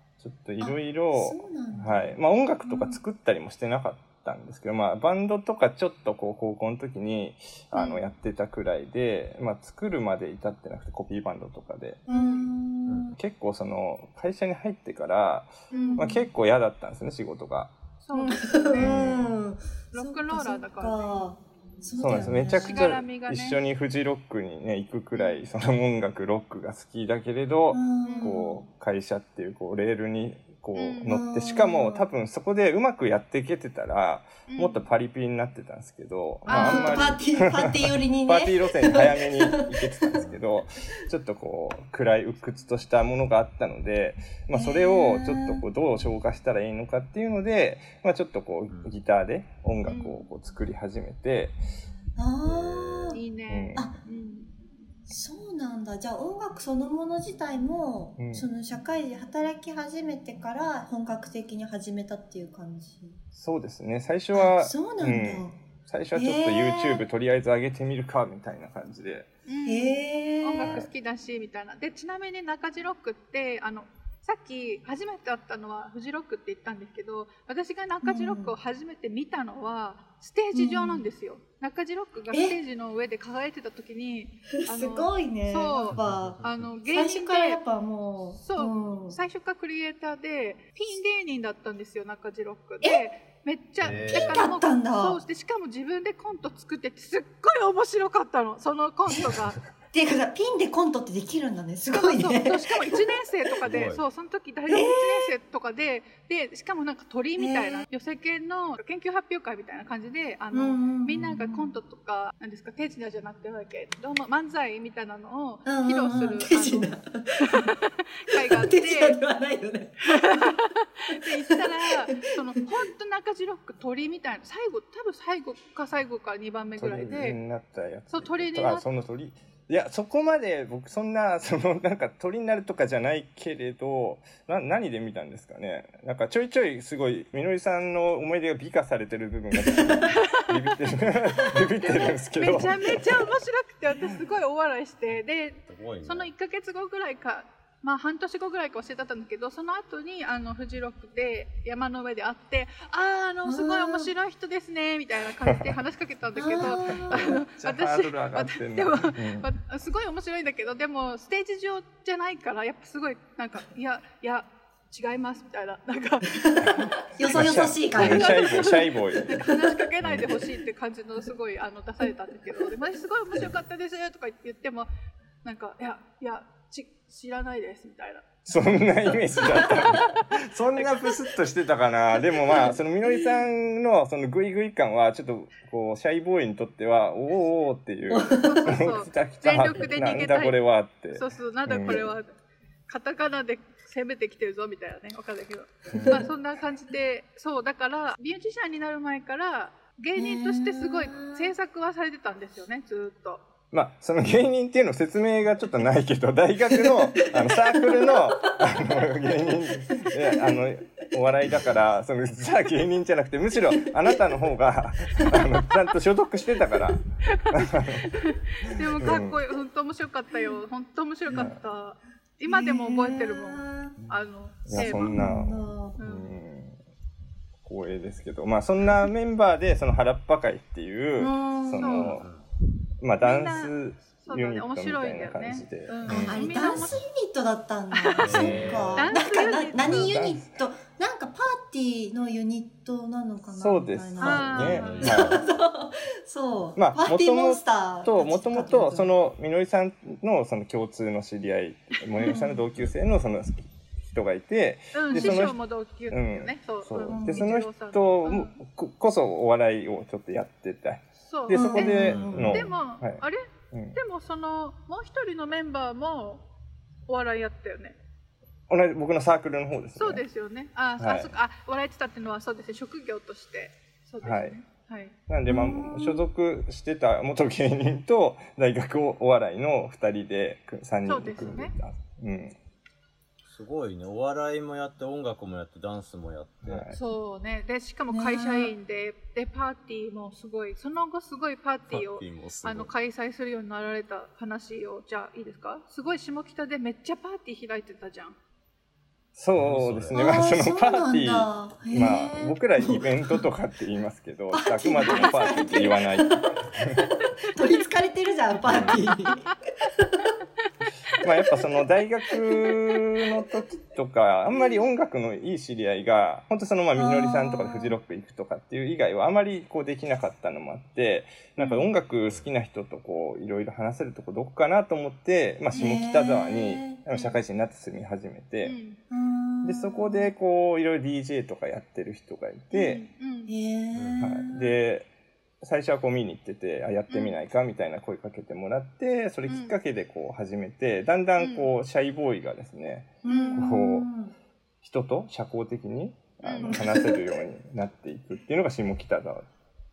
ちょっといろいろそうなんだ、はいまあ音楽とか作ったりもしてなかったんですけど、まあバンドとかちょっとこう高校の時にあうのんやってたくらいで、まあ作るまで至ってなくてコピーバンドとかでうーん結構その会社に入ってから、うんまあ、結構嫌だったんですね仕事が。そうですねうんロックンローラーだからねそっかそっかそうなんです。めちゃしくちがらゃみがね一緒にフジロックにね、行くくらい、その音楽、ロックが好きだけれど、うんこう、会社っていう、こう、レールに、こうんう、乗って、しかも多分そこでうまくやっていけてたら、うんもっとパリピになってたんですけど、あまああ、あんまーりパーティーパーティー寄りに パーテねィー路線に早めに行けてたんですけど、 ちょっとこう、暗い鬱屈としたものがあったので、まあそれをちょっとこう、どう消化したらいいのかっていうので、まあちょっとこうんう、ギターで音楽をこう作り始めて、あーいいねうんあうんそうなんだじゃあ音楽そのもの自体も、うんその社会で働き始めてから本格的に始めたっていう感じそうですね、最初はあ、そうなんだ、うん最初はちょっとへー YouTube とりあえず上げてみるかみたいな感じで、うんへえ音楽好きだしみたいなでちなみに中地ロックってあのさっき初めて会ったのはフジロックって言ったんですけど私が中地ロックを初めて見たのはステージ上なんですよ、中地ロックがステージの上で輝いてた時にあのすごいねそうやっぱあの芸最人初からやでっぱもうそうん最初からクリエイターでピン芸人だったんですよ中地ロックで。めっちゃ、えーだからもうピンだったんだそうでしかも自分でコント作っててすっごい面白かったのそのコントがっていうかさ、ピンでコントってできるんだね。すごいそうそうね。しかも1年生とかすごでいそうその時大学1年生とかで,、でしかもなんか鳥みたいな、寄せ犬の研究発表会みたいな感じであの、みんながコントトとかなんですか手品じゃなくてなんだっけどうも漫才みたいなの を披露する、手品。あの会があっ手て品ではないよね。って言ったらその本当中城く鳥みたいな最後多分最後か最後か2番目ぐらい鳥でになったやつそう鳥になっあその鳥いやそこまで僕そんな そのなんか鳥になるとかじゃないけれどな何で見たんですかねなんかちょいちょいすごいみのりさんの思い出が美化されてる部分がビビってるビビってるんですけどめちゃめちゃ面白くて私すごいお笑いしてでごいねその1ヶ月後ぐらいか、まあ、半年後ぐらいか忘れてたんだけどその後にあのフジロックで山の上で会って「あああのすごい面白い人ですね」みたいな感じで話しかけたんだけど。あーめっちゃハードル上がってんな私うんまあすごい面白いんだけどでもステージ上じゃないからやっぱすごいなんかいやいや違いますみたいななんかよそよそしい感 シじ。ャイボーイシャイボーイ話しかけないでほしいって感じのすごいあの出されたんだけどでもすごい面白かったですとか言ってもなんかいやいやち知らないですみたいなそんなイメージだった。 そんなブスッとしてたかな。でもまあ、そのみのりさんのそのグイグイ感は、ちょっとこう、シャイボーイにとっては、おーおーって いそう、うそう来た来た、全力で逃げたないんだこれはって。そうそう、なんだこれは、カタカナで攻めてきてるぞみたいなね、わかんないけど、まあそんな感じで、そう、だから、ミュージシャンになる前から、芸人としてすごい制作はされてたんですよね、ずーっと。まあ、その芸人っていうの説明がちょっとないけど、 大学の、あの、サークルの、あの、芸人、いやあの、お笑いだから、その、じゃあ芸人じゃなくて、むしろ、あなたの方が、あの、ちゃんと所属してたから。でもかっこいい、本当面白かったよ、本当面白かった。 今でも覚えてるもん、ん。あの、いや、テーそマんな、ううんん光栄ですけど、まあ、そんなメンバーでその原っぱ会っていう、うんそのうんまあ、ダンそうユだニね、ッ面トみた白いいんだなよね感じで。うんあれみんなダンスユニットだった んだ。そっか。なダンんスユかニッなト何ユニット、なんかパーティーのユニットなのかな。そうですみね。たいなあーはそう。まあパーティーモンスターい。と、もともと、その、みのりさんの、その共通の知り合い、ものりさんの同級生の、その、人がいて、うん、で師その匠も同級だよね、そう。そうう。んで、その一人郎さんうもんここそお笑いをちょっとやってた。そうで、そこでうんの、でも、はいあれうんでもそのもう一人のメンバーもお笑いやったよね。同じ僕のサークルの方ですね。そうですよね。あ、あはいそっかあ笑ってたっていうのはそうですね。職業としてそうですね。はい。なんで、うまあ、ん所属してた元芸人と大学お笑いの2人でく3人で組んでた。すごいねお笑いもやって音楽もやってダンスもやって、うんはいそうね。でしかも会社員で、でパーティーもすごいその後すごいパーテパィーーをティーもすごいあの開催するようになられた話をじゃあいいですか。すごい下北でめっちゃパーティー開いてたじゃん。そうですね。あーまあ、そのパーティー、まーあ、僕らイベントとかって言いますけど、あくまでも パーティーって言わない。 取り憑かれてるじゃん、パーティーに。 まあ、やっぱその大学の時とか、あんまり音楽のいい知り合いが、本当そのまあみのりさんとかでフジロック行くとかっていう以外はあまりこうできなかったのもあって、なんか音楽好きな人とこういろいろ話せるとこどこかなと思って、まあ 下北沢へにーあの社会人になって住み始めうて、んで、そこでこういろいろ DJ とかやってる人がいて、、うんうんへー、はい、で最初はこう見に行っててあやってみないかみたいな声かけてもらってそれきっかけでこう始めてだんだんこうシャイボーイがですねうんこ人と社交的にあうのん話せるようになっていくっていうのが下北沢、